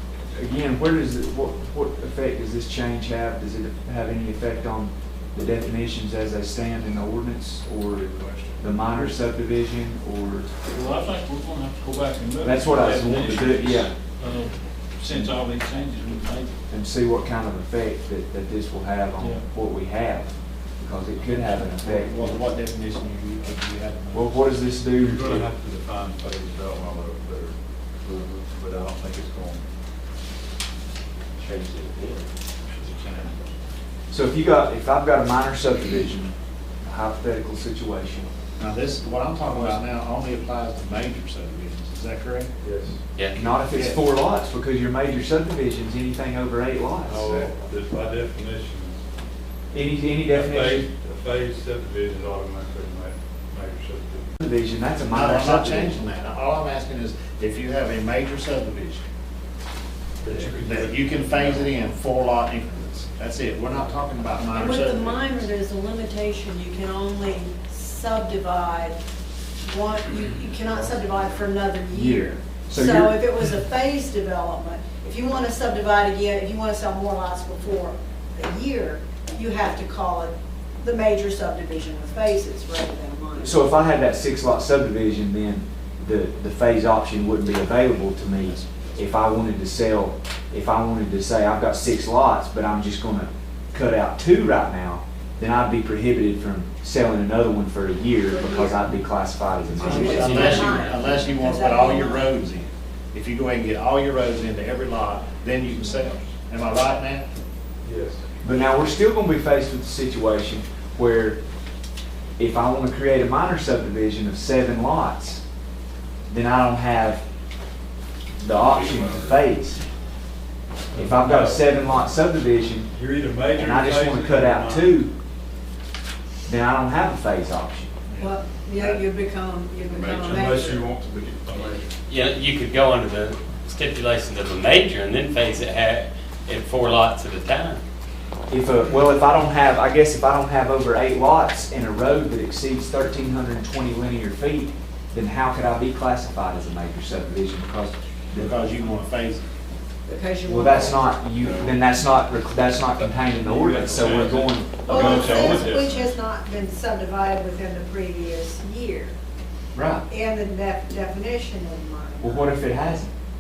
again, where does, it- what, what effect does this change have? Does it have any effect on the definitions as they stand in the ordinance, or the minor subdivision, or? Well, I think we're gonna have to go back and look. That's what I was wanting to do, yeah, Uh, Since all these changes we've made, and see what kind of effect that, that this will have on Yeah. what we have, because it could have an effect. What, what definition you, you have? Well, what does this do? You're going to have to define phase development a little better, but I don't think it's going Change it. to. So if you got, if I've got a minor subdivision, a hypothetical situation, Now, this, what I'm talking about now only applies to major subdivisions, is that correct? Yes. Yeah. not if it's four lots, because your major subdivision's anything over eight lots. Oh, this by definition. Any, any a phase- definition A phase subdivision automatically ma- major subdivision. of subdivision, that's a No, minor I'm not subdivision. changing that. All I'm asking is if you have a major subdivision, that you can phase it in four lot increments. That's it. We're not talking about And minor with the minor, subdivisions. there's a limitation, you can only subdivide one, you you cannot subdivide for another Year. year. So So you're- if it was a phased development, if you want to subdivide again, if you want to sell more lots before a year, you have to call it the major subdivision with phases rather than a minor. So if I had that six lot subdivision, then the, the phase option wouldn't be available to me if I wanted to sell, if I wanted to say, I've got six lots, but I'm just gonna cut out two right now, then I'd be prohibited from selling another one for a year because I'd be classified as a minor. Unless you, unless you want to put all your roads in. If you go ahead and get all your roads into every lot, then you can sell. Am I right, Matt? Yes. But now we're still gonna be faced with a situation where if I wanna create a minor subdivision of seven lots, then I don't have the option to phase. If I've got a seven lot subdivision You're either major. and I just wanna phase cut or out minor. two, then I don't have a phase option. Well, yeah, you become, you become a Unless you major. want to be a major. Yeah, you could go under the stipulations of a major and then phase it at, at four lots at a time. If a, well, if I don't have, I guess if I don't have over eight lots in a road that exceeds thirteen hundred and twenty linear feet, then how could I be classified as a major subdivision? Because, the- Because you want to phase it. Because you well, want- that's not, you, then that's not, rec- that's not contained in the ordinance, so we're going, Well, it Okay, so says what is- which has not been subdivided within the previous year. right. and the def- definition of minor. Well, what if it hasn't?